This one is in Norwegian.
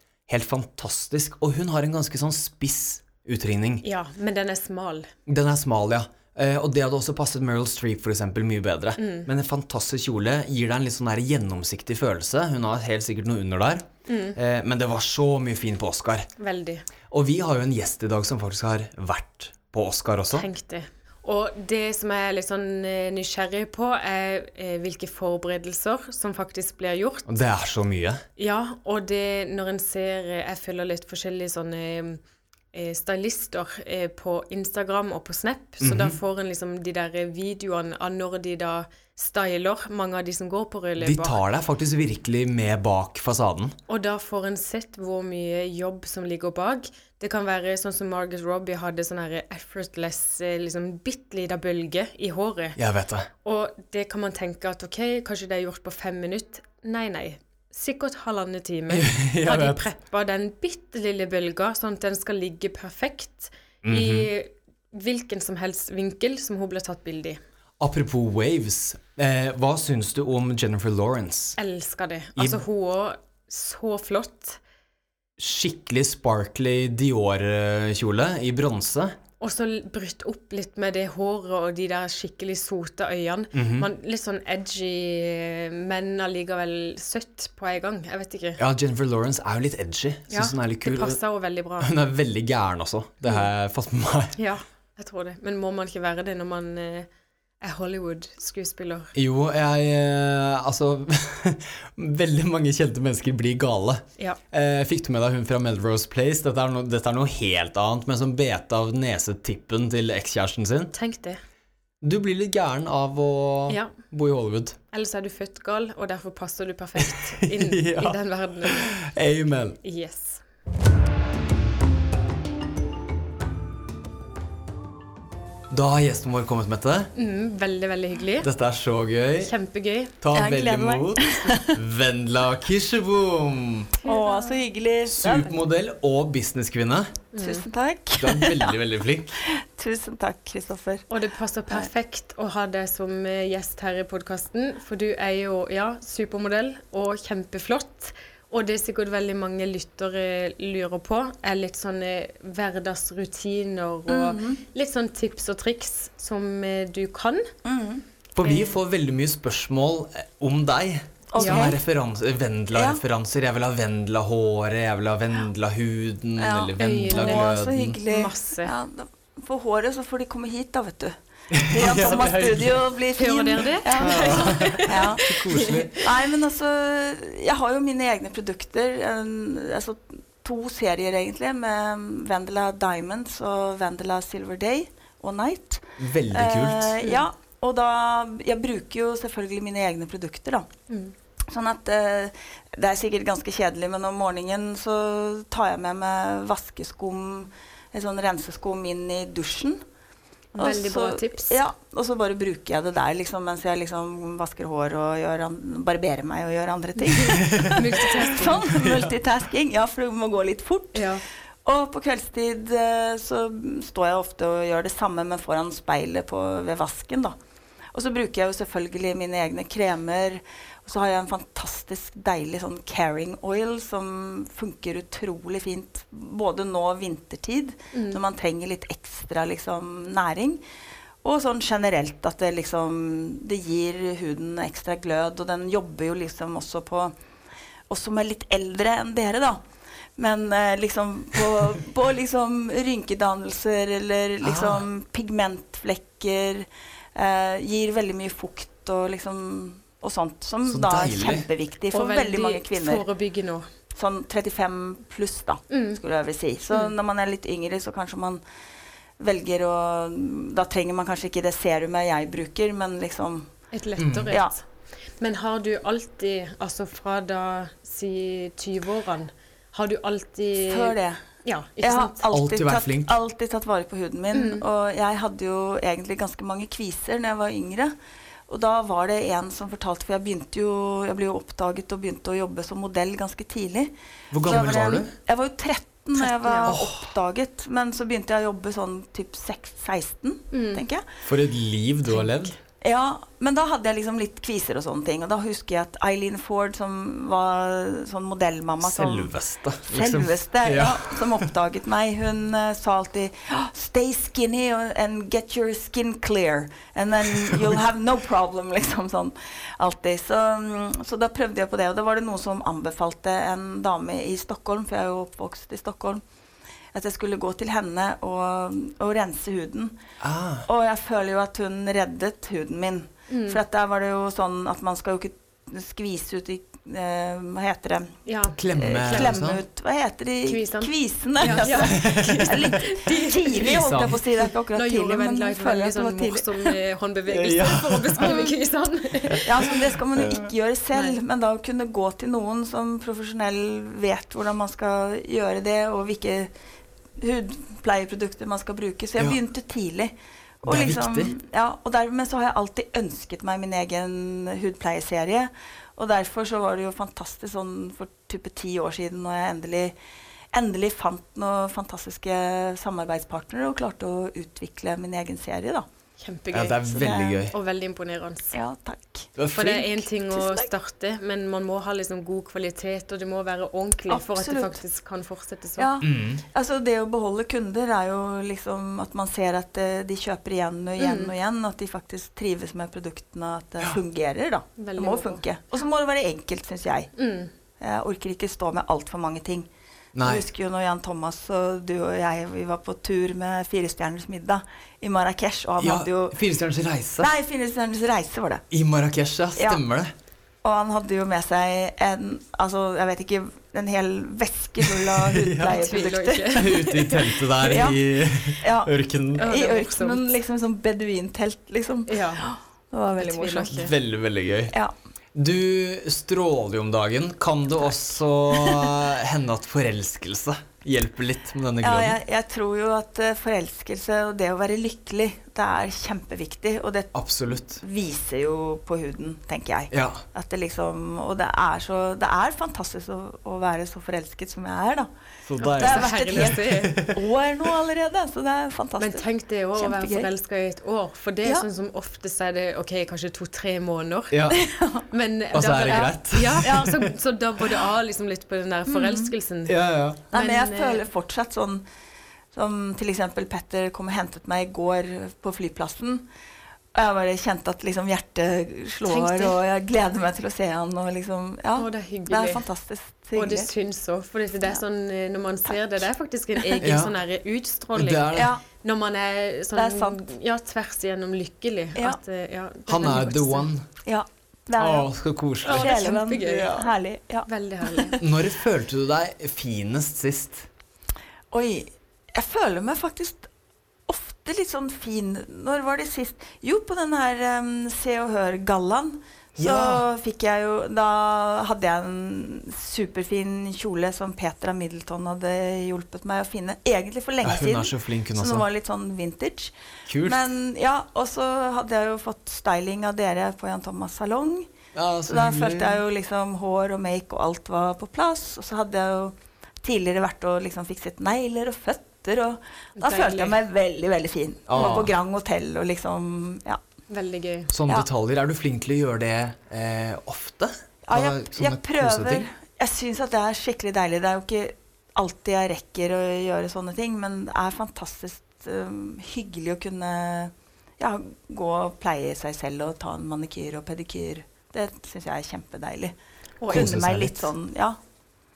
Helt fantastisk. Og hun har en ganske sånn spiss utringning. Ja, men den er smal. Den er smal, ja. Eh, og det hadde også passet Meryl Streep for eksempel, mye bedre. Men en fantastisk kjole gir deg en litt sånn der gjennomsiktig følelse. Hun har helt sikkert noe under der. Eh, men det var så mye fin på Oscar. Veldig. Og vi har jo en gjest i dag som faktisk har vært på Oscar også. Tenk det. Og det som jeg er litt sånn eh, nysgjerrig på, er eh, hvilke forberedelser som faktisk blir gjort. Og det er så mye. Ja, og det når en ser eh, Jeg følger litt forskjellige sånne eh, stylister eh, på Instagram og på Snap, så Mhm. da får en liksom de der videoene av når de da styler, mange av de som går på rød De løper. tar deg faktisk virkelig med bak fasaden. Og da får en sett hvor mye jobb som ligger bak. Det kan være sånn som Margot Robbie hadde sånn her effortless, eh, liksom bitte lita bølge i håret. Jeg vet det. Og det kan man tenke at ok, kanskje det er gjort på fem minutter. Nei, nei. Sikkert halvannen time Jeg har de vet. preppa den bitte lille bølga, sånn at den skal ligge perfekt Mhm. i hvilken som helst vinkel som hun blir tatt bilde i. Apropos waves, eh, hva syns du om Jennifer Lawrence? Elsker det. Altså, hun òg så flott. Skikkelig sparkly Dior-kjole i bronse. Og så l- brytt opp litt med det håret og de der skikkelig sota øynene. Mhm. Man, litt sånn edgy, eh, men allikevel søtt på en gang. Jeg vet ikke. Ja, Jennifer Lawrence er jo litt edgy. Syns hun er litt kul. det passer henne veldig bra. Hun er veldig gæren også. Det har jeg fått med meg. Ja, jeg tror det. Men må man ikke være det når man eh, er Hollywood-skuespiller? Jo, jeg eh, Altså, veldig mange kjente mennesker blir gale. Ja. Eh, fikk du med deg hun fra Melrose Place? Dette er, no, dette er noe helt annet, men som bet av nesetippen til ekskjæresten sin. Tenk det. Du blir litt gæren av å Ja. bo i Hollywood. Ellers er du født gal, og derfor passer du perfekt inn Ja. i den verdenen. Amen. Yes. Da har gjesten vår kommet, Mette. Mm, veldig, veldig hyggelig. Dette er så gøy. Kjempegøy. Ta Jeg vel gleder meg. imot Vendla Kirsebom. Å, så hyggelig. Supermodell og businesskvinne. Tusen takk. Du er veldig, veldig flink. Tusen takk, Kristoffer. Og det passer perfekt å ha deg som eh, gjest her i podkasten, for du er jo ja, supermodell og kjempeflott. Og det er sikkert veldig mange lyttere lurer på, er litt sånne hverdagsrutiner og Mhm. litt sånn tips og triks som eh, du kan. Mm. For vi får veldig mye spørsmål eh, om deg. Mm. Ok. Som er referanse- Vendla-referanser. Jeg vil ha Vendla-håret, jeg vil ha Vendla-huden, Ja. eller Å, så Vendla-gløden. hyggelig. Masse. Ja, da- for håret så får de komme hit, da, vet du. Jan Thomas det er hyggelig. Studio blir fin. Hører dere det? Ja. ja. Koselig. Nei, men altså Jeg har jo mine egne produkter. en- altså to serier, egentlig, med Vendela Diamonds og Vendela Silver Day og Night. Veldig kult. Eh, ja, og da Jeg bruker jo selvfølgelig mine egne produkter, da. Sånn at eh, Det er sikkert ganske kjedelig, men om morgenen så tar jeg med meg vaskeskum, en sånn renseskum inn i dusjen. Og Veldig bra tips. Ja, og så bare bruker jeg det der liksom, mens jeg liksom vasker hår og gjør an barberer meg og gjør andre ting. Multitasking. sånn, multitasking. Ja, for det må gå litt fort. Ja. Og på kveldstid eh, så står jeg ofte og gjør det samme, men foran speilet på, ved vasken, da. Og så bruker jeg jo selvfølgelig mine egne kremer. Og så har jeg en fantastisk deilig sånn caring oil som funker utrolig fint både nå og vintertid, Mm. Mm. når man trenger litt ekstra liksom, næring. Og sånn generelt at det liksom Det gir huden ekstra glød, og den jobber jo liksom også på oss som er litt eldre enn dere, da. Men eh, liksom på, på liksom rynkedannelser eller liksom Ah. pigmentflekker eh, Gir veldig mye fukt og liksom og sånt, som Så da er deilig. kjempeviktig for Og veldig, mange kvinner. forebygge nå. Sånn 35 pluss, da, Mm. skulle jeg vel si. Så når man er litt yngre, så kanskje man velger å Da trenger man kanskje ikke det serumet jeg bruker, men liksom Et lettere et. Ja. Men har du alltid, altså fra da si 20-årene, har du alltid Før det. Ja, ikke Jeg har sant? Mm. Alltid alltid vært tatt, flink. alltid tatt vare på huden min. Og jeg hadde jo egentlig ganske mange kviser når jeg var yngre. Og da var det en som fortalte, for jeg, begynte jo, jeg ble jo oppdaget og begynte å jobbe som modell ganske tidlig. Hvor Så da gammel det var en- du? Jeg var jo 13 da 13, jeg var ja. oppdaget. Men så begynte jeg å jobbe sånn typ seks- 16, Mm. tenker jeg. For et liv du har levd. Ja, men da hadde jeg liksom litt kviser og sånne ting. Og da husker jeg at Eileen Ford, som var sånn modellmamma som Selveste. liksom. Selveste, ja. Som oppdaget meg. Hun eh, sa alltid «Ah, 'Stay skinny and get your skin clear'. And then you'll have no problem, liksom sånn. Alltid. Så, mm, så da prøvde jeg på det. Og da var det noen som anbefalte en dame i Stockholm, for jeg er jo oppvokst i Stockholm, at jeg skulle gå til henne og, og rense huden. Ah, Og jeg føler jo at hun reddet huden min. Mm. For at der var det jo sånn at man skal jo ikke skvise ut i eh, Hva heter det? Ja. klemme. Eh, sånn. Klemme ut Hva heter de? Kvisene. Kvisene. Ja. altså. Det er litt tidlig, holdt jeg på å si. Det er ikke Nå akkurat gjorde tidlig, men Wendelage jeg føler veldig at sånn det var tidlig. morsom eh, håndbevegelse Ja. for å beskrive Mm. kvisene. Ja, så Det skal man jo ikke gjøre selv, Nei. men da å kunne gå til noen som profesjonell vet hvordan man skal gjøre det, og hvilke hudpleieprodukter man skal bruke. Så jeg Ja. begynte tidlig. liksom- Det er viktig. Ja, og dermed så har jeg alltid ønsket meg min egen hudpleieserie. Og derfor så var det jo fantastisk sånn for type ti år siden når jeg endelig, endelig fant noen fantastiske samarbeidspartnere og klarte å utvikle min egen serie, da. Ja, Kjempegøy. det er Så det- veldig gøy. Og veldig imponerende. Ja, takk. Du er For det er flink. én ting å Tusen takk. starte, men man må ha liksom god kvalitet, og det må være ordentlig for at det Absolutt. faktisk kan fortsette sånn. Ja, Mm. altså Det å beholde kunder er jo liksom at man ser at eh, de kjøper igjen og igjen Mm. og igjen. At de faktisk trives med produktene, at det fungerer. da. Veldig det må moro. funke. Og så må det være enkelt, syns jeg. Mm. Jeg orker ikke stå med altfor mange ting. Nei. Jeg husker jo når Jan Thomas og du og jeg vi var på tur med Firestjerners middag i Marrakech. Og han Ja, hadde jo Firestjerners reise Nei, Firestjerners reise var det. i Marrakech, ja. Ja. Stemmer det. Og han hadde jo med seg en altså, jeg vet ikke, en hel veske full av Tviler hudpleieprodukter. ikke. Ute i teltet der Ja. i ja. ørkenen. Ja, I det er ørkenen, morsomt. liksom som beduintelt, liksom. Ja. Det var Jeg veldig tviler morsomt. ikke. Veldig, veldig gøy. Ja. Du stråler jo om dagen. Kan det også hende at forelskelse hjelper litt med denne Ja, gløden? jeg, jeg tror jo at eh, forelskelse og det å være lykkelig, det er kjempeviktig. Og det Absolutt. viser jo på huden, tenker jeg. Ja. At det liksom, og det er, så, det er fantastisk å, å være så forelsket som jeg er, da. Så Det har deilig. vært et herlig å se. helt år nå allerede, så det er Men fantastisk. tenk det også, å være Kjempegøy. forelska i et år. For det er Ja. sånn som ofte så er det ok, kanskje to-tre måneder. Ja. Men Og så da- er det greit. Ja, så, så da både av liksom litt på den Mhm. der forelskelsen. Ja, ja. Nei, men jeg Men, eh, føler fortsatt sånn Som til eksempel Petter kom og hentet meg i går på flyplassen. Og jeg bare kjente at liksom hjertet Tenk slår, det. og jeg gleder meg til å se han. Og liksom, ja, Å, det er hyggelig. Det er fantastisk Og det hyggelig. syns òg. For det er sånn, eh, når man ser det, det er faktisk en egen Ja. sånn der utstråling. Det er det. Ja, Når man er sånn Det er sant. Ja, tvers igjennom lykkelig. Ja. At, eh, ja, det Han veldig er godt the å se. one. ja. Det Å, er så koselig. Å, det er sjelevenn. kjempegøy, ja. Herlig. Ja. Veldig herlig. Når følte du deg finest sist? Oi. Jeg føler meg faktisk ofte litt sånn fin. Når var det sist? Jo, på den her em, Se og Hør-gallaen. Så Ja. fikk jeg jo Da hadde jeg en superfin kjole som Petra Middleton hadde hjulpet meg å finne. Egentlig for Ja, lenge hun siden. er så flink, hun Så også. den var litt sånn vintage. Kult. Men ja, Og så hadde jeg jo fått styling av dere på Jan Thomas salong. ja, Så da følte jeg jo liksom hår og make og alt var på plass. Og så hadde jeg jo tidligere vært og liksom fikset negler og føtter og Da Deilig. følte jeg meg veldig, veldig fin. Ah. Var på Grand Hotel og liksom Ja. Veldig gøy. Sånne Ja. detaljer. Er du flink til å gjøre det eh, ofte? ja Da, jeg, sånne jeg koseting? prøver. Jeg syns at det er skikkelig deilig. Det er jo ikke alltid jeg rekker å gjøre sånne ting, men det er fantastisk um, hyggelig å kunne ja, gå og pleie seg selv og ta en manikyr og pedikyr. Det syns jeg er kjempedeilig. Og, Kose Kunne seg meg litt. litt sånn, ja.